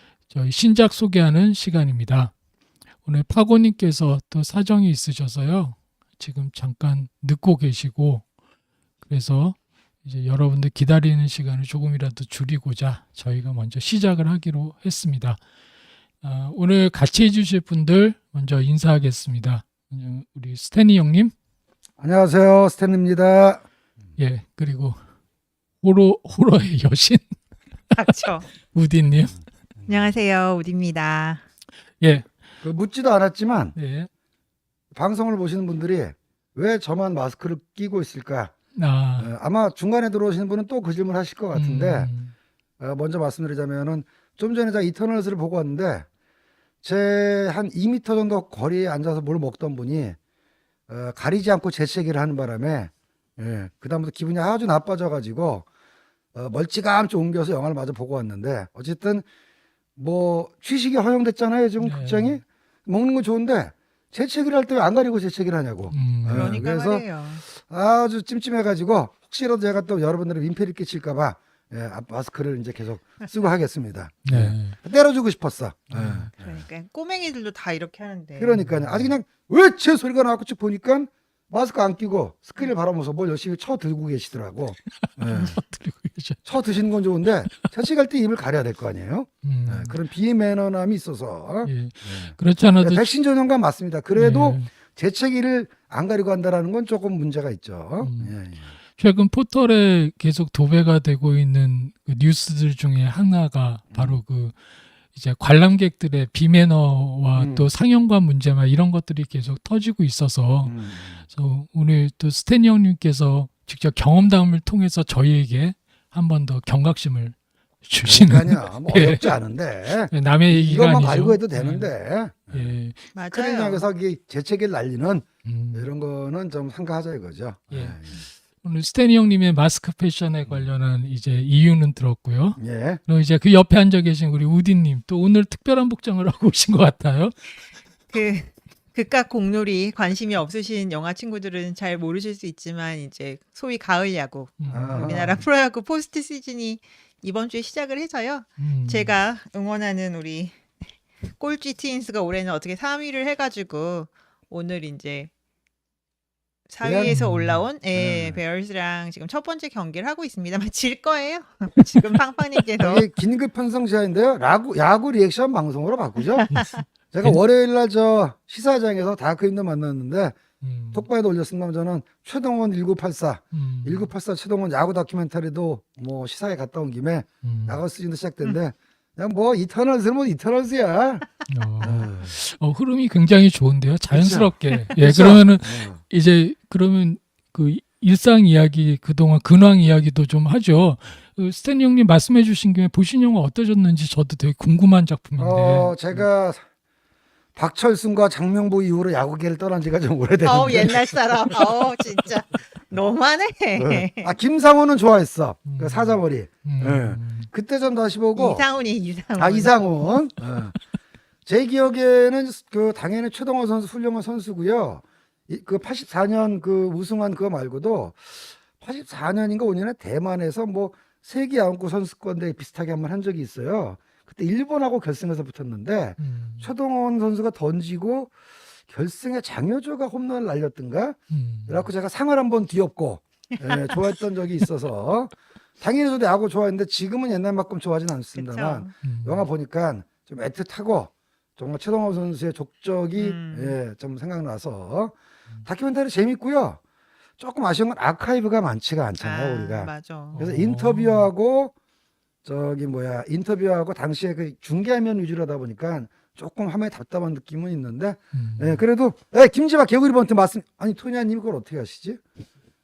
저희 신작 소개하는 시간입니다. 오늘 파고님께서 또 사정이 있으셔서요. 지금 잠깐 늦고 계시고, 그래서 이제 여러분들 기다리는 시간을 조금이라도 줄이고자 저희가 먼저 시작을 하기로 했습니다. 아, 오늘 같이 해주실 분들 먼저 인사하겠습니다. 음, 우리 스탠리 형님, 안녕하세요. 스탠입니다. 예, 그리고 호러 호러의 여신 닥쳐. 우디님, 안녕하세요. 우디입니다. 예, 그 묻지도 않았지만 네, 방송을 보시는 분들이 왜 저만 마스크를 끼고 있을까? 아, 어, 아마 중간에 들어오시는 분은 또 그 질문 하실 것 같은데 음, 어, 먼저 말씀드리자면은 좀 전에 제가 이터널스를 보고 왔는데 제 한 2미터 정도 거리에 앉아서 뭘 먹던 분이 어, 가리지 않고 재채기를 하는 바람에 예, 그다음부터 기분이 아주 나빠져가지고 어, 멀찌감치 옮겨서 영화를 마저 보고 왔는데 어쨌든 뭐 취식이 허용됐잖아요 지금 네. 극장이 먹는 건 좋은데 재채기를 할 때 왜 안 가리고 재채기를 하냐고 음, 어, 그러니까 그래서 말이에요. 아주 찜찜해가지고 혹시라도 제가 또 여러분들의 민폐를 끼칠까봐 예, 아, 마스크를 이제 계속 쓰고 하겠습니다. 네, 때려주고 싶었어. 예. 그러니까 꼬맹이들도 다 이렇게 하는데. 그러니까요. 아주 그냥 왜 제 소리가 나고 쭉 보니까 마스크 안 끼고 스크린을 바라보면서 뭘 열심히 쳐 들고 계시더라고. 예. 들고 계셔. 쳐 드시는 건 좋은데 채식할 때 입을 가려야 될 거 아니에요. 음, 예, 그런 비매너남이 있어서 예, 그렇지 않아도 네, 백신 전염과 맞습니다. 그래도 예, 재채기를 안 가리고 한다라는 건 조금 문제가 있죠. 음. 예, 예. 최근 포털에 계속 도배가 되고 있는 그 뉴스들 중에 하나가 바로 그 이제 관람객들의 비매너와 음. 또 상영관 문제만 이런 것들이 계속 터지고 있어서 음. 그래서 오늘 또 스탠리 형님께서 직접 경험담을 통해서 저희에게 한 번 더 경각심을 주시는 그러니까요. 뭐 예. 어렵지 않은데 남의 얘기가 이것만 아니죠. 갈고 해도 되는데 예. 스크린 맞아요. 이 재채기를 날리는 음. 이런 거는 좀 삼가하자 이거죠. 예. 오늘 스탠리 형님의 마스크 패션에 관련한 이제 이유는 들었고요. 예. 그리고 이제 그 옆에 앉아 계신 우리 우디님 또 오늘 특별한 복장을 하고 오신 것 같아요. 그 극각 공놀이 관심이 없으신 영화 친구들은 잘 모르실 수 있지만 이제 소위 가을 야구 음. 아. 우리나라 프로야구 포스트 시즌이 이번 주에 시작을 해서요. 음. 제가 응원하는 우리 꼴찌 트윈스가 올해는 어떻게 3위를 해가지고 오늘 이제 4위에서 그냥- 올라온 예, 네. 베어스랑 지금 첫 번째 경기를 하고 있습니다만 질 거예요. 지금 팡팡님께서 이게 긴급 편성 시간인데요. 야구 야구 리액션 방송으로 바꾸죠. 제가 네. 월요일 날저 시사장에서 다크인도 만났는데 음. 톡방에도 올렸습니다. 저는 최동원 1984, 음. 1984 최동원 야구 다큐멘터리도 뭐 시사에 갔다 온 김에 음. 야구 시즌도 시작된데 그냥 뭐 이터널스는 뭐 이터널스야. 어. 어, 흐름이 굉장히 좋은데요. 자연스럽게. 예, 그쵸? 그러면은 어. 이제 그러면 그 일상 이야기 그동안 근황 이야기도 좀 하죠. 그 스탠리 형님 말씀해 주신 김에 보신 영화 어떠셨는지 저도 되게 궁금한 작품인데. 어, 제가 박철순과 장명보 이후로 야구계를 떠난 지가 좀 오래됐는데. 어우 옛날 사람 어우 진짜 너무하네. 네. 아 김상훈은 좋아했어. 음. 그 사자머리. 음. 그때 좀 다시 보고. 이상훈이 이상훈. 아 이상훈. 어. 제 기억에는 그 당연히 최동호 선수 훌륭한 선수고요. 이, 그 84년 그 우승한 그거 말고도 84년인가 5년에 대만에서 뭐 세계 야구구 선수권대 비슷하게 한 번 한 적이 있어요. 그때 일본하고 결승에서 붙었는데 음. 최동원 선수가 던지고 결승에 장효조가 홈런을 날렸던가 음. 그래갖고 제가 상을 한번 뒤엎고 예, 좋아했던 적이 있어서 당연히 저도 야구 좋아했는데 지금은 옛날만큼 좋아하진 않습니다만. 음. 영화 보니까 좀 애틋하고 정말 최동원 선수의 족적이 음. 예, 좀 생각나서 다큐멘터리 재밌고요. 조금 아쉬운 건 아카이브가 많지가 않잖아요 아, 우리가. 맞아. 그래서 어. 인터뷰하고 저기 뭐야 인터뷰하고 당시에 그 중계화면 위주로 하다 보니까 조금 화면이 답답한 느낌은 있는데 음. 예, 그래도 예, 김지박 개구리 번트 말씀 아니 토니아님 그걸 어떻게 하시지?